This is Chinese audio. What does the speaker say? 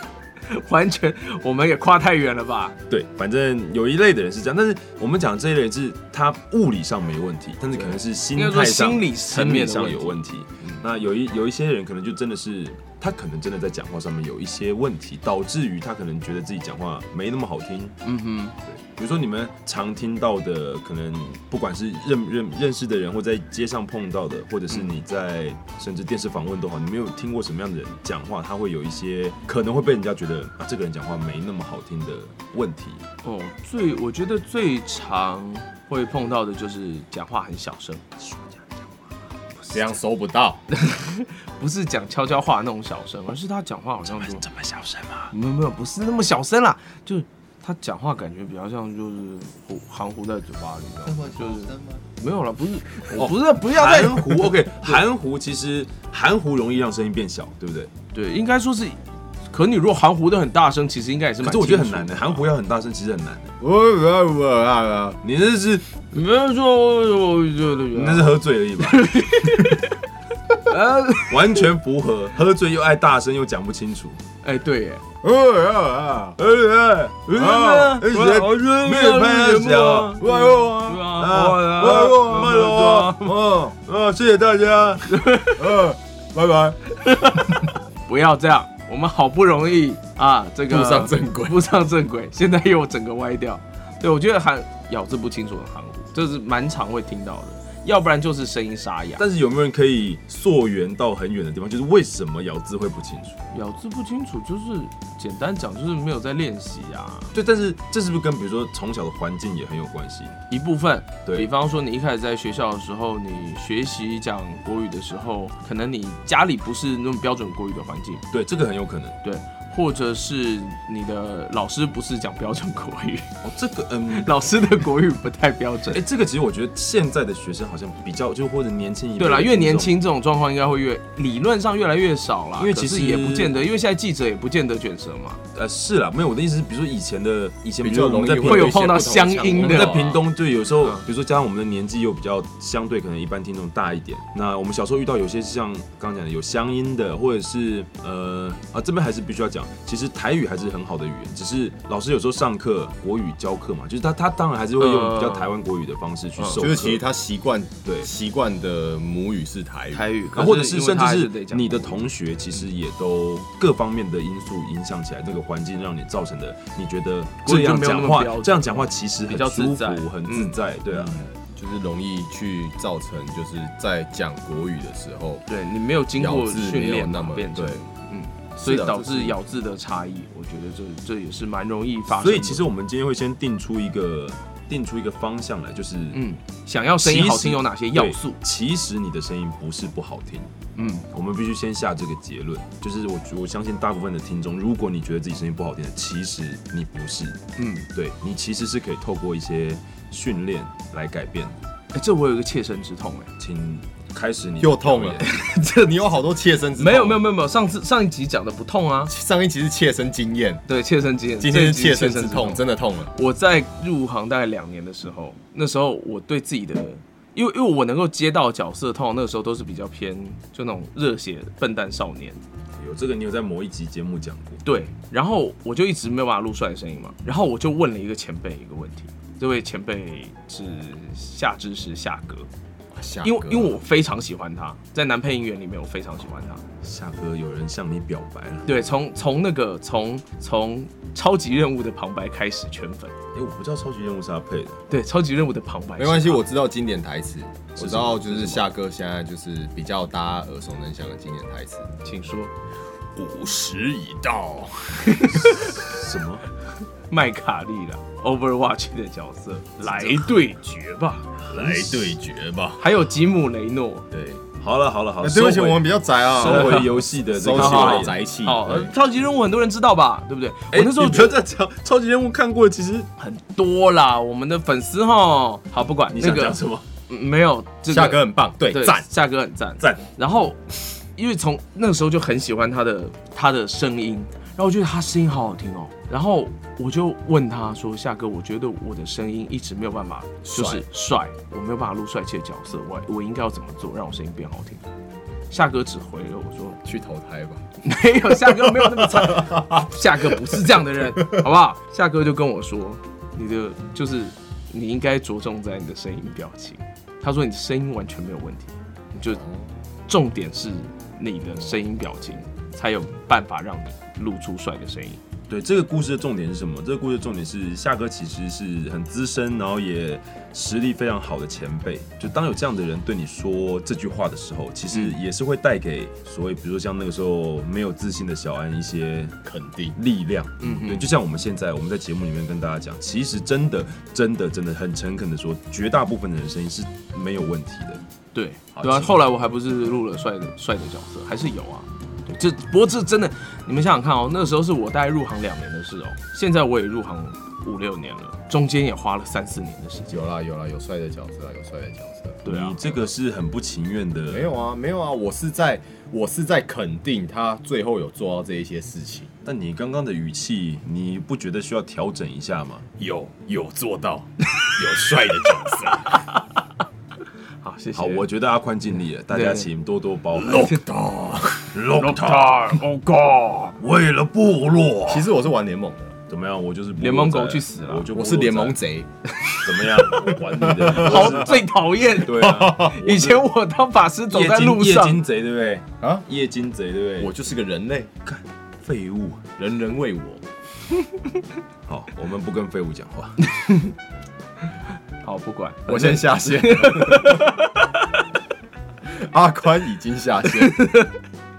完全，我们也跨太远了吧？对，反正有一类的人是这样，但是我们讲这一类是他物理上没问题，但是可能是心应该说态上、心理层层面面的上问有题嗯问题。那有一有一些人可能就真的是他可能真的在讲话上面有一些问题，导致于他可能觉得自己讲话没那么好听。嗯哼，对，比如说你们常听到的，可能不管是认认认识的人，或在街上碰到的，或者嗯是你在、甚至电视访问都好，你没有听过什么样的人讲话，他会有一些可能会被人家觉得啊，这个人讲话没那么好听的问题。哦，最我觉得最常会碰到的就是讲话很小声，这样收不到，不是讲悄悄话那种小声，而是他讲话好像就这么小声吗？没有没有，不是那么小声啦，就是他讲话感觉比较像就是糊含糊在嘴巴里，你知道吗？就是没有了，不是，我不是不要再含 糊，OK，含糊其实含糊容易让声音变小，对不对？对，应该说是，可你如果含糊的很大声，其实应该也是蛮可清楚。是我觉得很难的，含糊要很大声，其实很难的。你那是没有说，我觉得你那是喝醉而已 吧？呃，完全符合，喝醉又爱大声又讲不清楚。哎，对耶，呃呃呃，没呃呃没有拍小，对哇啊，哎啊我哇哇慢了哦，啊，谢谢大家，嗯，拜拜。不要这样，我们好不容易啊，这个步上正轨步上正轨，现在又整个歪掉。对，我觉得含咬字不清楚很含糊，这是蛮常会听到的，要不然就是声音沙哑。但是有没有人可以溯源到很远的地方？就是为什么咬字会不清楚？咬字不清楚，就是简单讲，就是没有在练习啊。对，但是这是不是跟比如说从小的环境也很有关系？一部分，对比方说你一开始在学校的时候，你学习讲国语的时候，可能你家里不是那种标准国语的环境，对，这个很有可能。对，或者是你的老师不是讲标准国语， 哦，这个嗯，老师的国语不太标准哎，。这个其实我觉得现在的学生好像比较，就或者年轻一辈对的啦，听越众年，轻这种状况应该会越理论上越来越少啦，因为可其实是也不见得，因为现在记者也不见得卷舌嘛，呃，是啦，没有我的意思是，比如说以前的以前，比比如较说我容们易在会有一些碰到不同的相腔应调的在啊屏东就有时候嗯，比如说加上我们的年纪又比较相对，可能一般听众大一点。那我们小时候遇到有些像刚刚讲的有乡音的，或者是呃啊这边还是必须要讲，其实台语还是很好的语言，只是老师有时候上课国语教课嘛，就是他他当然还是会用比较台湾国语的方式去授就课，是其实他习惯对习惯的母语是台语，台语，啊或者是因为甚他还至得是讲你的同学，其实也都各方面的因素影响起来，这个环境让你造成的，你觉得就这样没有那么讲话标，准这样讲话其实比很较自舒在嗯服，很自在，对啊。就是容易去造成就是在讲国语的时候，对你没有经过咬字训没有练嘛，那么变成对，嗯，所以是啊导这致是咬字的差异，我觉得这这也是蛮容易发生的。所以其实我们今天会先定出一个定出一个方向来，就是嗯，想要声音好其实听有哪些要素对？其实你的声音不是不好听，嗯，我们必须先下这个结论。就是我我相信大部分的听众，如果你觉得自己声音不好听的，其实你不是，嗯，对你其实是可以透过一些训练来改变的。哎、这我有一个切身之痛哎、请开始你的又痛了表演。 这你有好多切身之没有没有有，没有没有，上次上一集讲的不痛啊，上一集是切身经验，对，切身经验，今天是这一集切是身之之痛，真的痛了。我在入行大概两年的时候，那时候我对自己的，因为因为我能够接到的角色，通常那个时候都是比较偏就那种热血笨蛋少年，有这个你有在某一集节目讲过，对，然后我就一直没有办法录出来的声音嘛，然后我就问了一个前辈一个问题，这位前辈是夏之时夏哥，夏因为哥因为我非常喜欢他，在男配音员里面我非常喜欢他。夏哥，有人向你表白了。对，从从那个从从超级任务的旁白开始圈粉，哎、我不知道超级任务是他配的，对，超级任务的旁白没关系，是他我知道经典台词，我知道就是是什么夏哥现在就是比较大家耳熟能详的经典台词。请说午时已到，什么？麦卡利了 Overwatch 的角色来对决吧，来对决吧。还有吉姆雷诺。对，好了好了哎好了，那对不起，收我回们比较宅啊，收回游戏的这收个起好我好的宅气。哦，对呃超级任务很多人知道吧，对不对？嗯哎、我那时候你不要觉得再讲超级任务看过，其实很多啦，我们的粉丝哈，好不管你那想个讲什么？嗯没有这个夏哥很棒，对对，赞，夏哥很赞赞。然后因为从那个时候就很喜欢他的他的声音，然后我觉得他声音好好听哦。然后我就问他说：“夏哥，我觉得我的声音一直没有办法，就是帅，我没有办法录帅气的角色，我我应该要怎么做让我声音变好听？”夏哥只回了我说去投胎吧。：“没有，夏哥没有那么惨，夏哥不是这样的人，好不好？”夏哥就跟我说：“你的就是你应该着重在你的声音表情。”他说：“你的声音完全没有问题，你就重点是你的声音表情，才有办法让你露出帅的声音。对，这个故事的重点是什么？这个故事的重点是夏哥其实是很资深，然后也实力非常好的前辈。就当有这样的人对你说这句话的时候，其实也是会带给所谓，比如说像那个时候没有自信的小安一些肯定，力量。嗯哼对，就像我们现在我们在节目里面跟大家讲，其实真的真的真的很诚恳的说，绝大部分的人声音是没有问题的。对，好对啊。请后来我还不是录了帅的帅的角色，还是有啊。对，这不过这真的，你们想想看哦，那时候是我大概入行两年的事哦，现在我也入行五六年了，中间也花了三四年的时间。有啦有啦，有帅的角色啊，有帅的角色。对啊你，这个是很不情愿的。没有啊，没有啊，我是在我是在肯定他最后有做到这一些事情，但你刚刚的语气，你不觉得需要调整一下吗？有有做到，有帅的角色好，啊谢谢。好， 我觉得阿宽尽力了，大家对请多多包涵。做到。龙塔， Oh God！为了部落， 其实我是玩联盟的，怎么样？我就是部落联盟狗仔去死了我就哦我是联盟仔贼，怎么样？我管你的，好我是最讨厌。，对啊以前我当法师走我是在路夜金夜上，金贼对不对？啊，夜金贼对不对？我就是个人类，我干废物。人人为我。好，我们不跟废物讲话。好不管， 我先下线， 阿宽已经下线，